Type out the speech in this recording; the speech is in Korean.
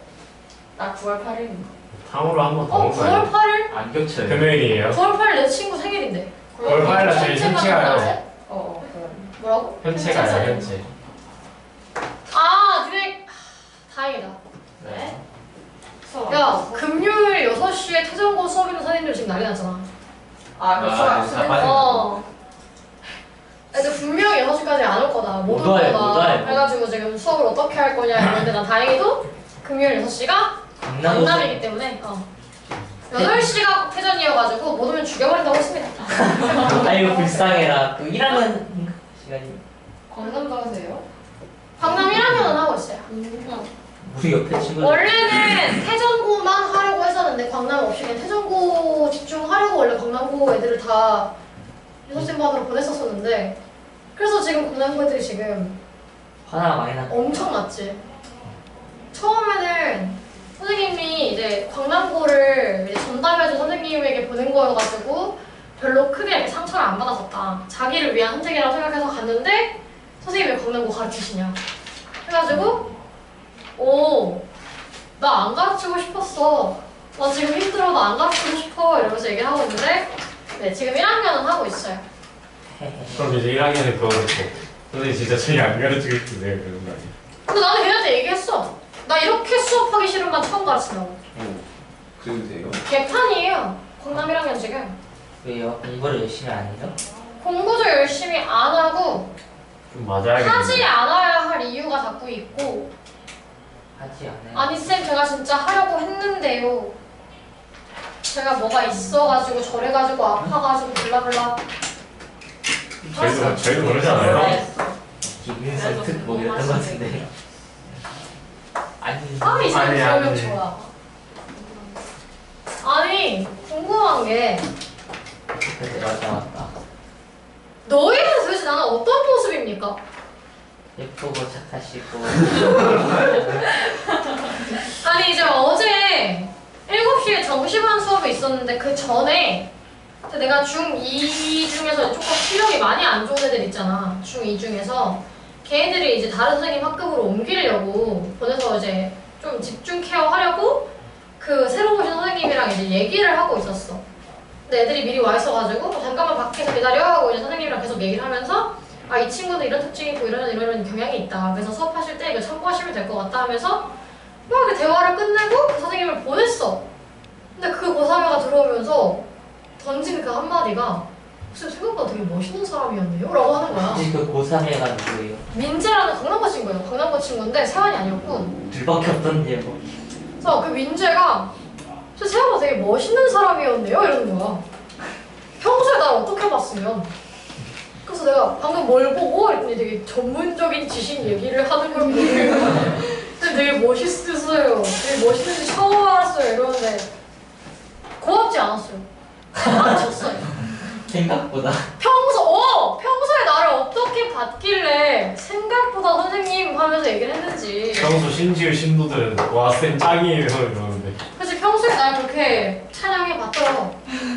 나 9월 8일인가. 탕후루 한번 더 어, 9월 8일? 안 겹쳐요 금요일이에요 9월 8일 내 친구 생일인데. 월 8일 날 저희 생치가요. 어, 어, 뭐라고? 현채가요 현채 아, 뉴에 4일이다. 네. 네. 야, 금요일 6시에 태전고 수업 있는 선생님들 지금 난리 났잖아. 아, 아, 아, 그래서 다 빠진 어. 아, 근데 분명히 6시까지 안 올 거다. 못 올 못 와요, 못 거다. 와요. 그래가지고 지금 수업을 어떻게 할 거냐 했는데 난 다행히도 금요일 6시가 강남 강남이기 때문에 어. 8시가 태전이어가지고 못 오면 죽여버린다고 했습니다. 아 이거 불쌍해라 그 일하는 시간이 강남 가세요? 강남 1학년은 하고 있어요. 응. 우리 옆에 친구들. 원래는 태전고만 하려고 했었는데 광남 없이 그냥 태전고 집중하려고 원래 강남고 애들을 다 유서쌤 반으로 보냈었었는데 그래서 지금 강남고 애들이 지금 화나 많이 나. 엄청 났지. 처음에는 선생님이 이제 광남고를 이제 전담해준 선생님에게 보낸 거여가지고 별로 크게 상처를 안 받았었다. 자기를 위한 선택이라고 생각해서 갔는데 선생님이 왜 광남고 가르치시냐. 해가지고 오, 나 안 가르치고 싶었어. 나 지금 힘들어, 나 안 가르치고 싶어. 이러면서 얘기를 하고 있는데 네, 지금 1학년은 하고 있어요. 그럼 이제 1학년에 그거 듣고. 선생님 진짜 저희 안 가르치고 싶으세요? 그런 거 아니에요? 근데 나는 걔한테 얘기했어. 나 이렇게 수업하기 싫은 반 처음 가르친다고. 오. 그래도 돼요? 개판이에요. 광남 1학년 지금. 왜요? 공부를 열심히 안 해요? 공부도 열심히 안 하고 좀 맞아야겠네. 하지 않아야 할 이유가 자꾸 있고 하지 않아요. 아니 쌤 제가 진짜 하려고 했는데요. 제가 뭐가 있어가지고 저래가지고 아파가지고 블라블라 저희도, 저희도 모르잖아요. 김윤선 특뭐 이랬던 것 같은데. 아니. 아이 사람 아니, 그러면 아니. 좋아. 아니 궁금한 게 맞다 맞다. 너희는 도대체 나는 어떤 모습입니까? 예쁘고 착하시고. 아니 이제 어제 7시에 정시반 수업이 있었는데 그 전에 내가 중2 중에서 조금 실력이 많이 안 좋은 애들 있잖아. 중2 중에서. 걔네들이 이제 다른 선생님 학급으로 옮기려고 보내서 이제 좀 집중 케어 하려고 그 새로 오신 선생님이랑 이제 얘기를 하고 있었어. 근데 애들이 미리 와 있어가지고 잠깐만 밖에서 기다려 하고 이제 선생님이랑 계속 얘기를 하면서 아 이 친구는 이런 특징이 있고 이런 이런 이런 경향이 있다 그래서 수업하실 때 이거 참고하시면 될 것 같다 하면서 막 대화를 끝내고 그 선생님을 보냈어. 근데 그 고3애가 들어오면서 던진 그 한마디가 혹시 생각보다 되게 멋있는 사람이었네요? 라고 하는 거야. 혹시 그 고3애가 누구예요? 민재라는 강남고 친구예요. 강남고 친구인데 세환이 아니었고 둘밖에 없던데요. 그래서 그 민재가 혹시 생각보다 되게 멋있는 사람이었네요? 이러는 거야. 평소에 날 어떻게 봤으면 그래서 내가 방금 뭘 보고? 했더니 되게 전문적인 지식 얘기를 하는 걸 보고 근데 되게 멋있으세요. 되게 멋있는지 처음 알았어요. 이러는데 고맙지 않았어요. 쳤어요. 생각보다. 평소, 어! 평소에 나를 어떻게 봤길래 생각보다 선생님 하면서 얘기를 했는지. 평소 신지우 신도들은 와, 쌤 짱이에요. 이러는데. 그치, 평소에 날 그렇게 찬양해 봤더라.